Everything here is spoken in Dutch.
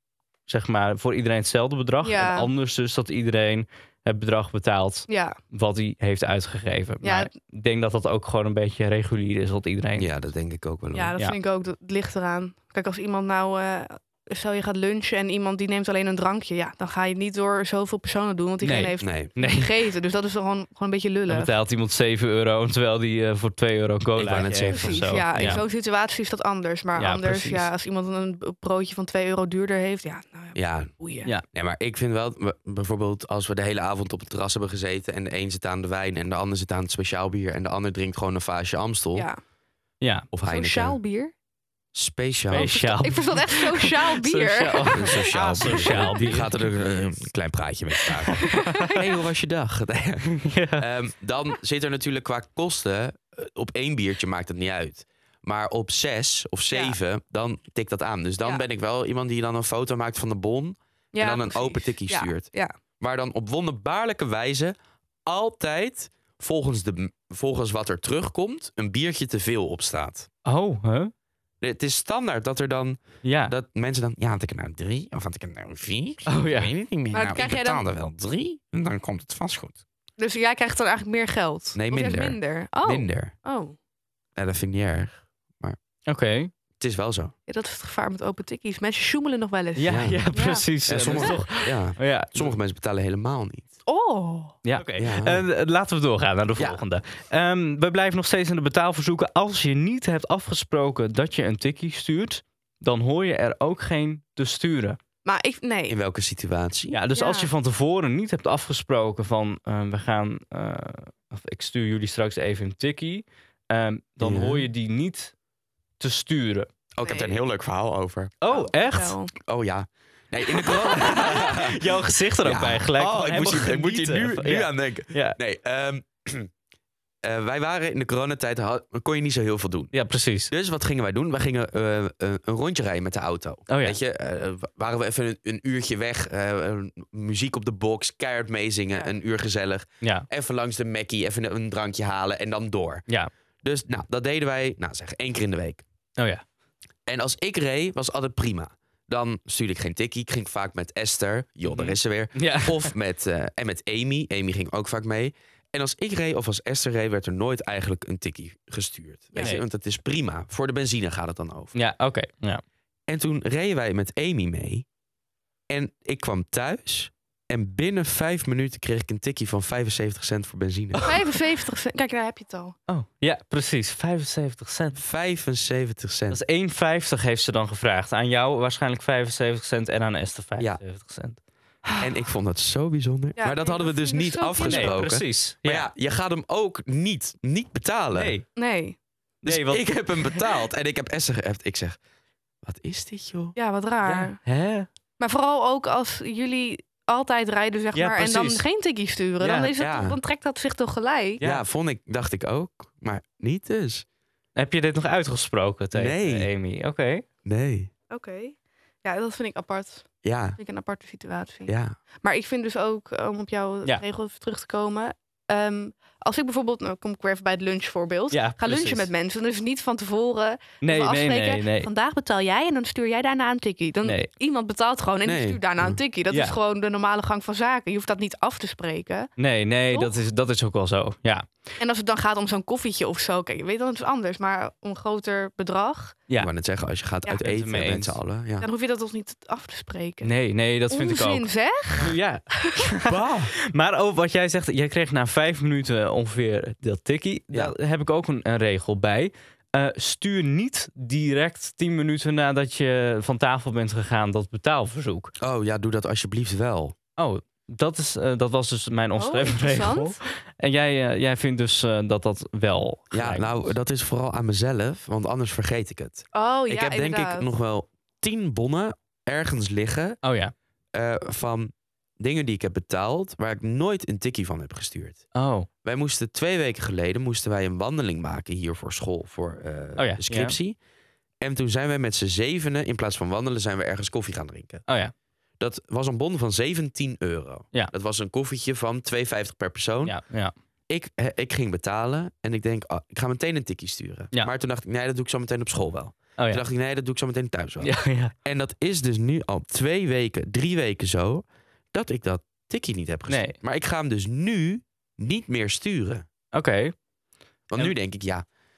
zeg maar voor iedereen hetzelfde bedrag. Ja. En anders dus dat iedereen het bedrag betaalt ja, wat hij heeft uitgegeven. Ja. Maar ik denk dat dat ook gewoon een beetje regulier is wat iedereen. Ja, dat denk ik ook wel. hoor. ja, dat Ja. vind ik ook. Dat ligt eraan. Kijk, als iemand nou... eh stel, je gaat lunchen en iemand die neemt alleen een drankje. Ja, dan ga je het niet door zoveel personen doen. Want diegene Nee, heeft Nee, Nee, gegeten. Dus dat is wel gewoon, gewoon een beetje dan lullig. betaalt iemand 7 euro terwijl die eh, voor 2 euro Ik cola wou net heeft of Precies, zo. ja. In zo'n situatie is dat anders. Maar Ja, anders, precies. ja, als iemand een broodje van 2 euro duurder heeft... Ja, nou ja, ja. boeien. Ja. Nee, maar ik vind wel, we- bijvoorbeeld als we de hele avond op het terras hebben gezeten... en de een zit aan de wijn en de ander zit aan het speciaal bier... en de ander drinkt gewoon een vaasje Amstel Ja. ja. of Heineken. Sociaal bier? Speciaal. Speciaal. Sjaal. Ik verstond echt sociaal bier. Oh. Sociaal. Een sociaal, Ah, sociaal Die bier. gaat er een, een klein praatje mee maken. hey, hoe was je dag? Ja. Ehm, dan zit er natuurlijk qua kosten... eh, op één biertje maakt het niet uit. Maar op zes of zeven, dan tikt dat aan. Dus dan Ja. ben ik wel iemand die dan een foto maakt van de bon... Ja, en dan een precies. open tikkie Ja, stuurt. ja. Waar dan op wonderbaarlijke wijze altijd... Volgens, de, volgens wat er terugkomt, een biertje te veel op staat. Oh, hè? Het is standaard dat er dan Ja. Dat mensen dan, ja, had ik er nou drie of had ik er nou vier? Oh, ja. Ik weet het niet meer. Maar nou, krijg ik jij dan- betaalde wel drie en dan komt het vast goed. Dus jij krijgt dan eigenlijk meer geld? Nee, Of juist minder. minder. Oh. Minder. oh. Ja, dat vind ik niet erg. Oké. Het is wel zo. Ja, dat is het gevaar met open tikkies. Mensen sjoemelen nog wel eens. Ja, ja, Ja. precies. Ja, Eh, sommige, dat is ja, toch- Ja. sommige mensen betalen helemaal niet. Oh. Ja. Oké. Ja. Eh, laten we doorgaan naar de Ja. volgende. Ehm, we blijven nog steeds in de betaalverzoeken. Als je niet hebt afgesproken dat je een tikkie stuurt, dan hoor je er ook geen te sturen. Maar ik, nee. In welke situatie? Ja, dus Ja. als je van tevoren niet hebt afgesproken van eh, we gaan, eh, of ik stuur jullie straks even een tikkie, ehm, dan Ja. hoor je die niet te sturen. Oh, ik heb Nee. daar een heel leuk verhaal over. Oh, echt? Wel. Oh ja. Nee, in de corona. Jouw gezicht er ook Ja. bij gelijk. Oh, van ik moet, helemaal hier, ik moet hier nu, genieten. nu Ja. aan denken. Ja. Nee, ehm, eh, wij waren in de coronatijd, had- kon je niet zo heel veel doen. Ja, precies. Dus wat gingen wij doen? Wij gingen eh, eh, een rondje rijden met de auto. Oh ja. Weet je, eh, wa- waren we even een, een uurtje weg, eh, eh, muziek op de box, keihard meezingen, Ja. een uur gezellig. Ja, Even langs de Mackie, even een, een drankje halen en dan door. ja. Dus nou, dat deden wij, nou zeg, één keer in de week. Oh ja. En als ik reed, was altijd prima. Dan stuurde ik geen tikkie. Ik ging vaak met Esther. Joh, Mhm. daar is ze weer. Ja. Of met, eh, en met Amy. Amy ging ook vaak mee. En als ik reed of als Esther reed, werd er nooit eigenlijk een tikkie gestuurd. Weet je, Nee. want dat is prima. Voor de benzine gaat het dan over. Ja, oké. Ja. En toen reden wij met Amy mee. En ik kwam thuis. En binnen vijf minuten kreeg ik een tikkie van 75 cent voor benzine. 75 cent. Kijk, daar heb je het al. Oh, ja, precies. 75 cent. 75 cent. Dat is 1,50 heeft ze dan gevraagd. Aan jou waarschijnlijk 75 cent en aan Esther 75 cent. En ik vond dat zo bijzonder. Ja, maar dat nee, hadden we dus dat vind ik niet zo afgesproken. Nee, precies. Maar ja, je gaat hem ook niet, niet betalen. Nee. Nee. Dus Nee, want- ik heb hem betaald en ik heb Esther geappt. Ik zeg, wat is dit joh? Ja, wat raar. Ja. Hè? Maar vooral ook als jullie altijd rijden, zeg Ja, maar, en dan precies. geen tikkie sturen. Ja, dan, is het, ja. dan trekt dat zich toch gelijk. Ja. Ja. vond ik, dacht ik ook. Maar niet dus. Heb je dit nog uitgesproken tegen Nee. Amy? Oké. Nee. Oké. Ja, dat vind ik apart. Dat Ja, vind ik een aparte situatie. ja. Maar ik vind dus ook, eh, om op jouw Ja. regel even terug te komen. ehm, als ik bijvoorbeeld, nou kom ik weer even bij het lunchvoorbeeld. Ja, Ga precies. lunchen met mensen. Dus niet van tevoren Nee, even nee, afspreken. nee, nee. Vandaag betaal jij en dan stuur jij daarna een tikkie. Dan Nee. iemand betaalt gewoon en Nee. die stuurt daarna een tikkie. Dat Ja. is gewoon de normale gang van zaken. Je hoeft dat niet af te spreken. Nee, nee, Toch? dat is, dat is ook wel zo. Ja. En als het dan gaat om zo'n koffietje of zo, kijk, je weet dan het is anders. Maar om een groter bedrag, Ja. Ik wou net zeggen, als je gaat Ja, uit ik ben het eten ermee met eens. z'n allen. Ja. dan hoef je dat toch niet af te spreken. Nee, nee, dat vind Onzin, ik ook. zeg. Ja. maar ook wat jij zegt, jij kreeg na vijf minuten ongeveer dat tikkie. Ja. Daar heb ik ook een, een regel bij. Eh, stuur niet direct tien minuten nadat je van tafel bent gegaan dat betaalverzoek. Oh ja, doe dat alsjeblieft wel. Oh, dat, is, eh, dat was dus mijn Oh, onschreven regel. interessant. En jij, eh, jij vindt dus eh, dat dat wel. Ja, gelijk nou, is. dat is vooral aan mezelf, want anders vergeet ik het. Oh ja, ik heb denk inderdaad. ik nog wel tien bonnen ergens liggen Oh ja. eh, van dingen die ik heb betaald, waar ik nooit een tikkie van heb gestuurd. Oh, Wij moesten twee weken geleden moesten wij een wandeling maken hier voor school, voor eh, ja, Oh ja. de scriptie. En toen zijn wij met z'n zevenen, in plaats van wandelen, zijn we ergens koffie gaan drinken. oh ja. Dat was een bon van 17 euro. Ja. Dat was een koffietje van 2,50 per persoon. Ja, ja. Ik, eh, ik ging betalen en ik denk, ah, ik ga meteen een tikkie sturen. Ja. Maar toen dacht ik, nee, dat doe ik zo meteen op school wel. Oh Toen ja. dacht ik, nee, dat doe ik zo meteen thuis wel. Ja, ja. En dat is dus nu al twee weken, drie weken zo, dat ik dat tikkie niet heb gestuurd. Nee. Maar ik ga hem dus nu niet meer sturen. Oké. Want En- nu denk ik, ja,